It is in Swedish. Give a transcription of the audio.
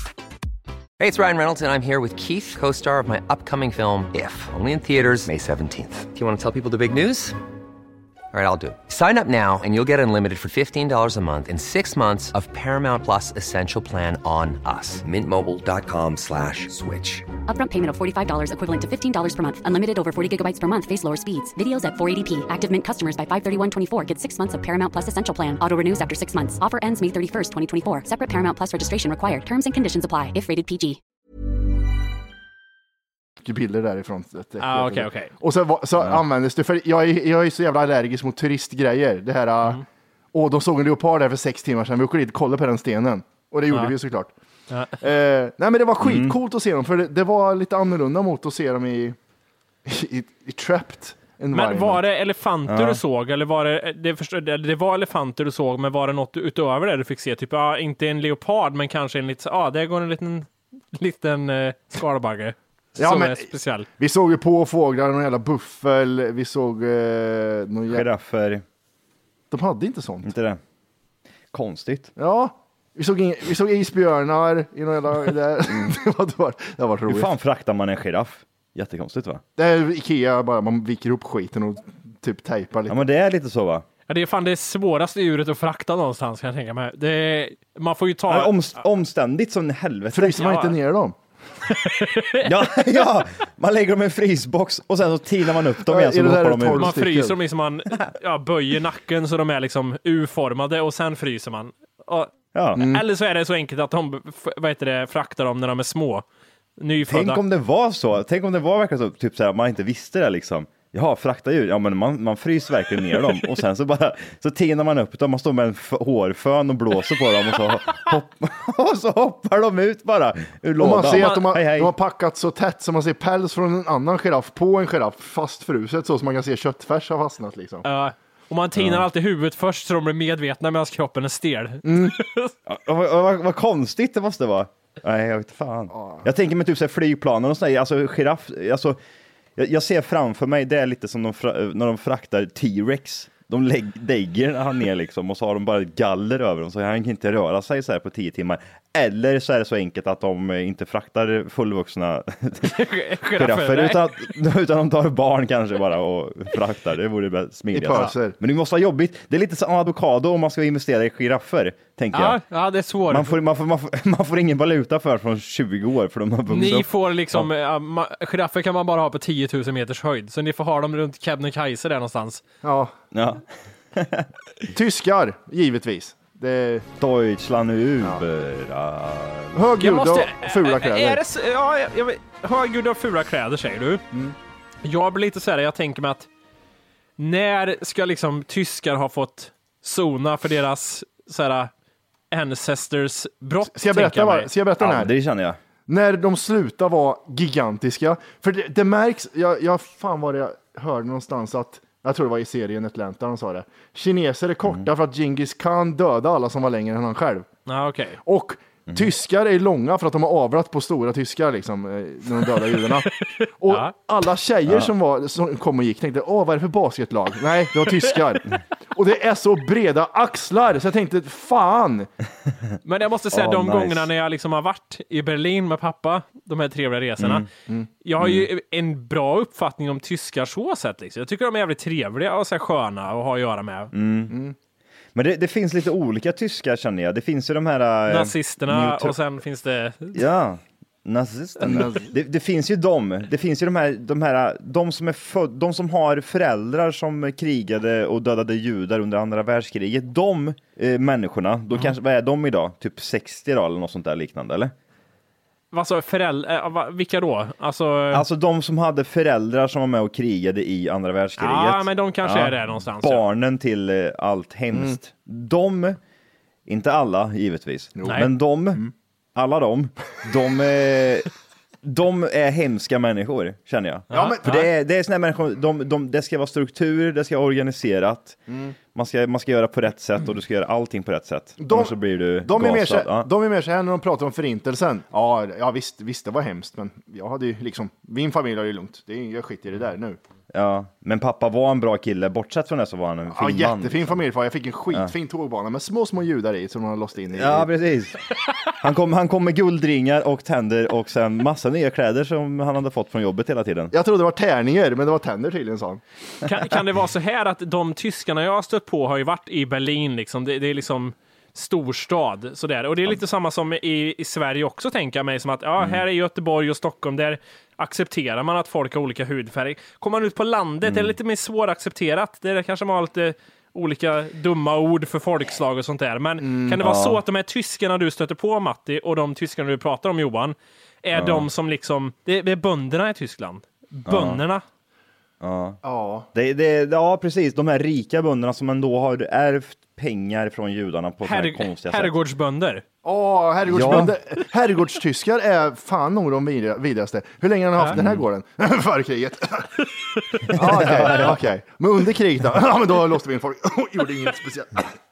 Hey, it's Ryan Reynolds, and I'm here with Keith, co star of my upcoming film, If, only in theaters, May 17th. Do you want to tell people the big news? All right, I'll do. it. Sign up now and you'll get unlimited for $15 a month and six months of Paramount Plus Essential Plan on us. Mintmobile.com slash switch. Upfront payment of $45 equivalent to $15 per month. Unlimited over 40 gigabytes per month. Face lower speeds. Videos at 480p. Active Mint customers by 531.24 get six months of Paramount Plus Essential Plan. Auto renews after six months. Offer ends May 31st, 2024. Separate Paramount Plus registration required. Terms and conditions apply if rated PG. Bilder därifrån. Ah, okej, okej. Och så, så användes det, för jag är, jag är så jävla allergisk mot turistgrejer. Det här, Mm. och de såg en leopard där för sex timmar sedan, vi åkte dit och kollade på den stenen. Och det gjorde Ja. vi såklart. Ja. Eh, nej men det var skitcoolt att se dem, för det, det var lite annorlunda mot att se dem i, i, i trapped. Men var det elefanter Ja. du såg eller var det, det, förstår, det, var elefanter du såg, men var det något utöver det du fick se? Typ, ja, inte en leopard, men kanske en liten, ja, där går en liten, liten eh, skalbagge. Ja, som men- är speciell. Vi såg ju på fåglar, någon jävla buffel, vi såg... Eh, någon jävla... Giraffer, De hade inte sånt. inte det? Konstigt. Ja, vi såg, in, vi såg isbjörnar i någon jävla... Där. det var, det var, det var Hur roligt. fan fraktar man en giraff? Jättekonstigt va? Det är Ikea, bara man viker ihop skiten och typ tejpar lite. Ja men det är lite så va? Ja, det är fan det svåraste djuret att frakta någonstans kan jag tänka mig. Det är, man får ju ta... Ja, om, omständigt som helvete. Fryser man Ja. inte ner dem? Ja, ja, man lägger dem i en frysbox och sen så tinar man upp dem igen Ja, så hoppar de ut. man fryser dem liksom, man ja, böjer nacken så de är liksom U-formade och sen fryser man. Och, Ja. Eller så är det så enkelt att de vad heter det, fraktar dem när de är små. Nyfödda. Tänk om det var så. Tänk om det var verkligen så, typ så här, man inte visste det liksom. Jaha, frakta djur. Ja, men man, man fryser verkligen ner dem och sen så bara så tinar man upp dem. Man står med en hårfön och blåser på dem och så, hopp, och så hoppar de ut bara ur Och lådan. man ser att de har, Hej, hej. de har packat så tätt så man ser päls från en annan giraff på en giraff fastfruset så som man kan se köttfärs har fastnat liksom. Ja. och man tinar alltid huvudet först så de blir medvetna medan kroppen är stel. Ja, vad, vad, vad konstigt det måste vara. Nej, jag vet fan. Jag tänker mig typ så här flygplanen och sådär, alltså giraff, alltså, jag, jag ser framför mig, det är lite som de när de fraktar T-Rex. De lägger han ner liksom och så har de bara ett galler över dem så han kan inte röra sig så här på tio timmar. Eller så är det så enkelt att de inte fraktar fullvuxna giraffer utan, utan de tar barn kanske bara och fraktar. Det vore smidigast. Men det måste vara jobbigt. Det är lite som avokado om man ska investera i giraffer, tänker jag. Ja, ja, det är svårt. Man får, man, får, man, får, man får ingen valuta för från 20 år för de har vuxit Ni får liksom, ja. ma- giraffer kan man bara ha på 10 000 meters höjd, så ni får ha dem runt Kebnekaise där någonstans. Ja, Ja. Tyskar, givetvis. Det Deutschland über. högljudda och fula Är kläder. det, så- ja, jag, högljudda och fula kläder säger du. Mm. Jag blir lite så här, jag tänker mig att när ska liksom tyskar ha fått sona för deras så här ancestors brott? Ska jag berätta, vad, ska jag berätta den här? Aldrig känner jag. När de slutar vara gigantiska. För det, det märks, jag, jag fan var det jag hörde någonstans att, jag tror det var i serien Atlanta de sa det. Kineser är korta Mm. för att Genghis Khan dödade alla som var längre än han själv. Ja, okej. Och Mm. tyskar är långa för att de har avlat på stora tyskar liksom, eh, när de dödar judarna. Och Ja. alla tjejer som, var, som kom och gick tänkte, åh vad är det för basketlag? Nej, det var tyskar. och det är så breda axlar, så jag tänkte, fan! Men jag måste säga, Ja, de nice. gångerna när jag liksom har varit i Berlin med pappa, de här trevliga resorna, Mm, jag har ju en bra uppfattning om tyskar så sett. Liksom. Jag tycker de är jävligt trevliga och så här sköna att ha att göra med. Mm. Men det, det finns lite olika tyskar känner jag. Det finns ju de här... eh, Nazisterna och sen finns det... Ja, nazisterna. Det, det finns ju de. Det finns ju de här, de här, de som är född, de som har föräldrar som krigade och dödade judar under andra världskriget. De eh, människorna, då kanske, vad är de idag? Typ 60 då, eller något sånt där liknande, eller? Sa föräldrar? vilka då? Alltså... Alltså de som hade föräldrar som var med och krigade i andra världskriget. Ja, men de kanske är där någonstans, ja. Barnen till eh, allt hemskt. De, inte alla givetvis, Nej. men de, alla de, de, eh, de är hemska människor känner jag. Ja, men- För det är, det är såna här människor, de, de, det ska vara struktur, det ska vara organiserat, Mm. man, ska, man ska göra på rätt sätt och du ska göra allting på rätt sätt. De- Annars så blir du De är, mer så, gasad. Ja. de är mer så här när de pratar om förintelsen. Ja, ja visst, visst, det var hemskt, men jag hade ju liksom, min familj har ju lugnt. Det är, jag skiter i det där nu. Ja, men pappa var en bra kille, bortsett från det så var han en fin Ja, man. jättefin familjefar. Jag fick en skitfin tågbana med små, små judar i som de har låst in i. Ja, precis. Han kom, han kom med guldringar och tänder och sen massa nya kläder som han hade fått från jobbet hela tiden. Jag trodde det var tärningar, men det var tänder tydligen, sa han. Kan, kan det vara så här att de tyskarna jag har stött på har ju varit i Berlin, liksom. det, det är liksom storstad sådär. Och det är lite samma som i, i Sverige också, tänker jag mig, som att ja, här är Göteborg och Stockholm, där accepterar man att folk har olika hudfärg. Kommer man ut på landet är det lite mer svåraccepterat. Där kanske man har lite olika dumma ord för folkslag och sånt där. Men kan det vara ja. så att de här tyskarna du stöter på, Matti, och de tyskarna du pratar om, Johan, är de som liksom, det, det är bönderna i Tyskland. Bönderna. Ja. Ja. Det, det, ja, precis. De här rika bönderna som ändå har ärvt pengar från judarna på sådana här Herr, konstiga sätt. herrgårdsbönder. Åh, herrgårdsbönder. Herrgårdstyskar är fan nog de vid- vidrigaste. Hur länge har ni haft den här gården? Före kriget. Ja, Okej, okej. Men under kriget då? Ja, men då låste vi in folk. Gjorde inget speciellt.